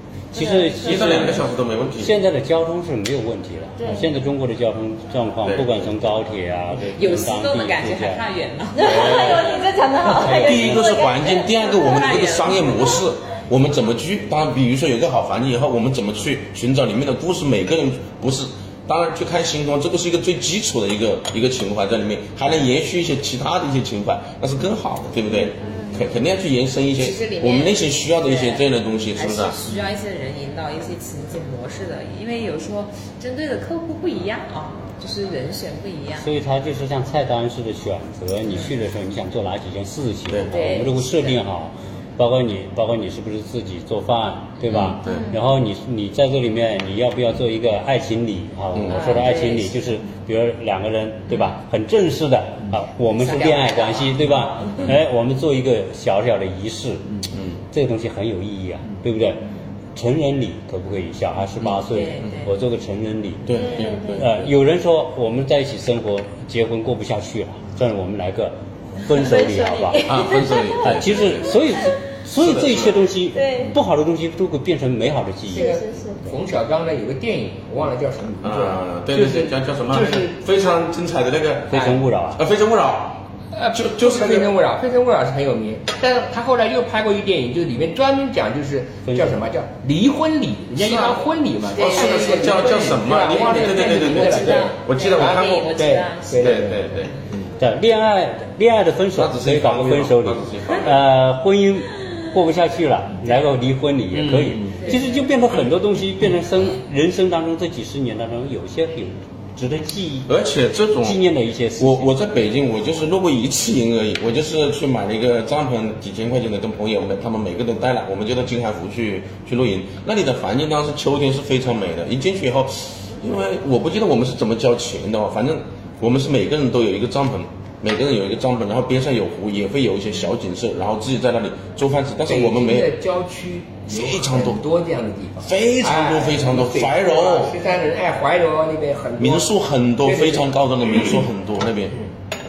其实其一实到两个小时都没问题。现在的交通是没有问题了。对现在中国的交通状况对，不管从高铁啊，有从心当地动的感觉，自啊还驾怕 远呢。哎呦，你这讲 的好，第一个是环境，第二个我们的这个商业模式，我们怎么去？当然，比如说有个好环境以后，我们怎么去寻找里面的故事？每个人不是，当然去看星空，这个是一个最基础的一个一个情怀在里面，还能延续一些其他的一些情怀，那是更好的，对不对？肯肯定要去延伸一些嗯其实里面我们内心需要的一些这样的东西，是还不是是啊？需要一些人引导一些情景模式的，因为有时候针对的客户不一样啊、就是人选不一样。所以它就是像菜单式的选择，你去的时候你想做哪几件事情，啊对我们都会设定好。包括你，包括你是不是自己做饭，对吧？嗯然后你你在这里面，你要不要做一个爱情礼啊？嗯我说的爱情礼啊就对是，比如两个人，对吧？很正式的啊，我们是恋爱关系，对吧？哎，我们做一个小小的仪式，嗯，这个东西很有意义啊，对不对？成人礼可不可以？小孩十八岁对，对我做个成人礼，对对对。呃，有人说我们在一起生活，结婚过不下去了，这样我们来个分手礼，好吧？啊，分手礼啊，其实所以所以这一切东西对，不好的东西都会变成美好的记忆这。个是是是冯小刚呢有个电影，我忘了叫什么名字啊了，，对就对是对，叫叫什么？就是非常精彩的那个非诚勿扰啊啊，非诚勿扰，呃，就就是那个非诚勿扰》，《非诚勿扰》是很有名，但是他后来又拍过一个电影，就是里面专门讲就是分手叫什么叫离婚礼，人家一般婚礼嘛，哦，是的，是的，叫叫什么？我忘了对对对对对对对对，我记得我看过，对对对对对对。对，恋爱恋爱的分手那只是可以搞个分手礼那只是一，方面呃，婚姻过不下去了，来个离婚礼也可嗯以。其实就变成很多东西，变成生人生当中这几十年当中，有些有值得记忆、而且这种纪念的一些事情。呃我我在北京，我就是露过一次营而已，我就是去买了一个帐篷，几千块钱的，跟朋友们他们每个人带了，我们就到金海湖去去露营。那里的环境当时秋天是非常美的，一进去以后，因为我不记得我们是怎么交钱的哦，反正我们是每个人都有一个帐篷。每个人有一个帐篷，然后边上有湖，也会有一些小景色，然后自己在那里做饭吃。但是我们没有北京的郊区有非常多很多这样的地方，非常多哎非常多对怀柔十三人哎，怀柔那边很多民宿很多，对对对非常高端的民宿很多那边。